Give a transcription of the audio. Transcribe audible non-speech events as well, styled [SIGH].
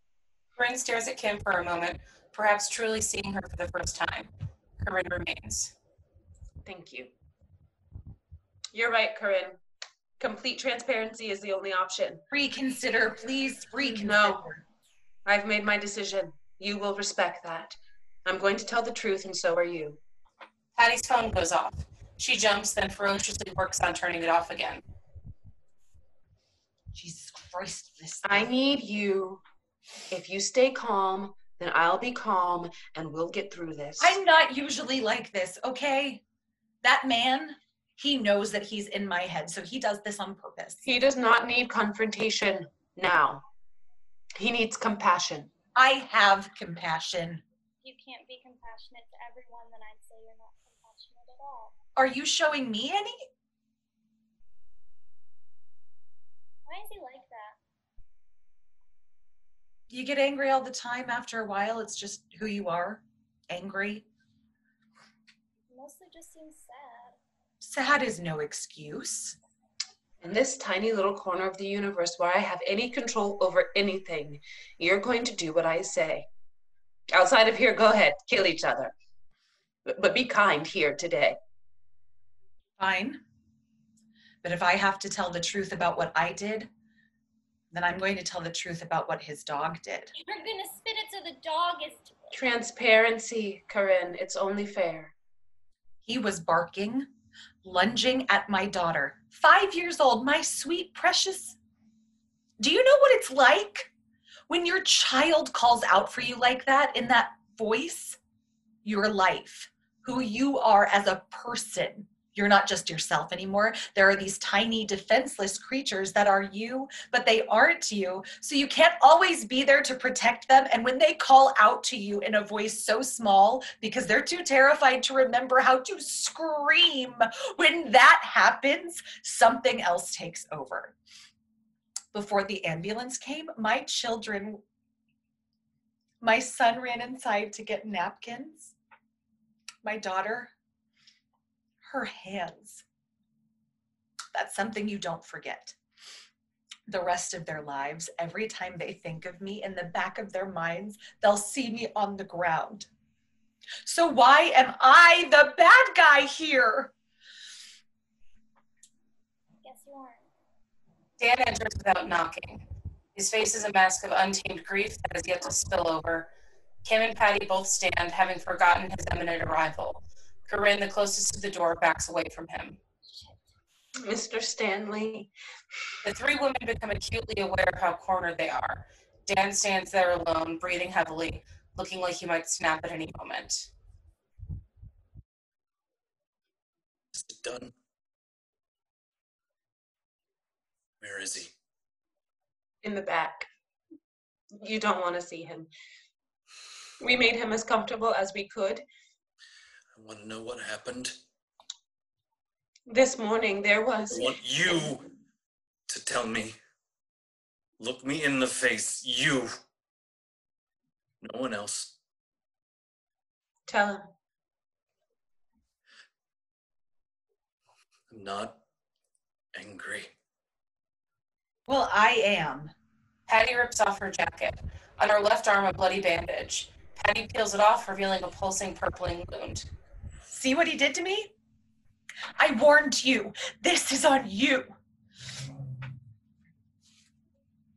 Corinne stares at Kim for a moment, perhaps truly seeing her for the first time. Corinne remains. Thank you. You're right, Corinne. Complete transparency is the only option. Reconsider, please reconsider. I've made my decision. You will respect that. I'm going to tell the truth, and so are you. Patty's phone goes off. She jumps, then ferociously works on turning it off again. Jesus Christ, this. I need you. If you stay calm, then I'll be calm, and we'll get through this. I'm not usually like this, okay? That man, he knows that he's in my head, so he does this on purpose. He does not need confrontation now. He needs compassion. I have compassion. If you can't be compassionate to everyone, then I'd say you're not compassionate at all. Are you showing me any? Why is he like that? You get angry all the time after a while. It's just who you are angry. He mostly just seems sad. [LAUGHS] Sad is no excuse. In this tiny little corner of the universe where I have any control over anything, you're going to do what I say. Outside of here, go ahead, kill each other. But, but be kind here today. Fine. But if I have to tell the truth about what I did, then I'm going to tell the truth about what his dog did. You're gonna spit it so the dog is. Transparency, Corinne, it's only fair. He was barking, lunging at my daughter. Five years old, my sweet, precious. Do you know what it's like when your child calls out for you like that in that voice? Your life, who you are as a person. You're not just yourself anymore. There are these tiny, defenseless creatures that are you, but they aren't you. So you can't always be there to protect them. And when they call out to you in a voice so small because they're too terrified to remember how to scream, when that happens, something else takes over. Before the ambulance came, my children, my son ran inside to get napkins. My daughter, her hands. That's something you don't forget. The rest of their lives, every time they think of me in the back of their minds, they'll see me on the ground. So, why am I the bad guy here? Guess you aren't. Dan enters without knocking. His face is a mask of untamed grief that is yet to spill over. Kim and Patty both stand, having forgotten his imminent arrival. Corinne, the closest to the door, backs away from him. Mr. Stanley, The three women become acutely aware of how cornered they are. Dan stands there alone, breathing heavily, looking like he might snap at any moment. Is it done? Where is he? in the back. You don't want to see him. We made him as comfortable as we could. I want to know what happened. This morning there I was. want you to tell me. Look me in the face. You. No one else. Tell him. I'm not angry. Well, I am. Patty rips off her jacket. On her left arm, a bloody bandage. Patty peels it off, revealing a pulsing, purpling wound. See what he did to me? I warned you. This is on you.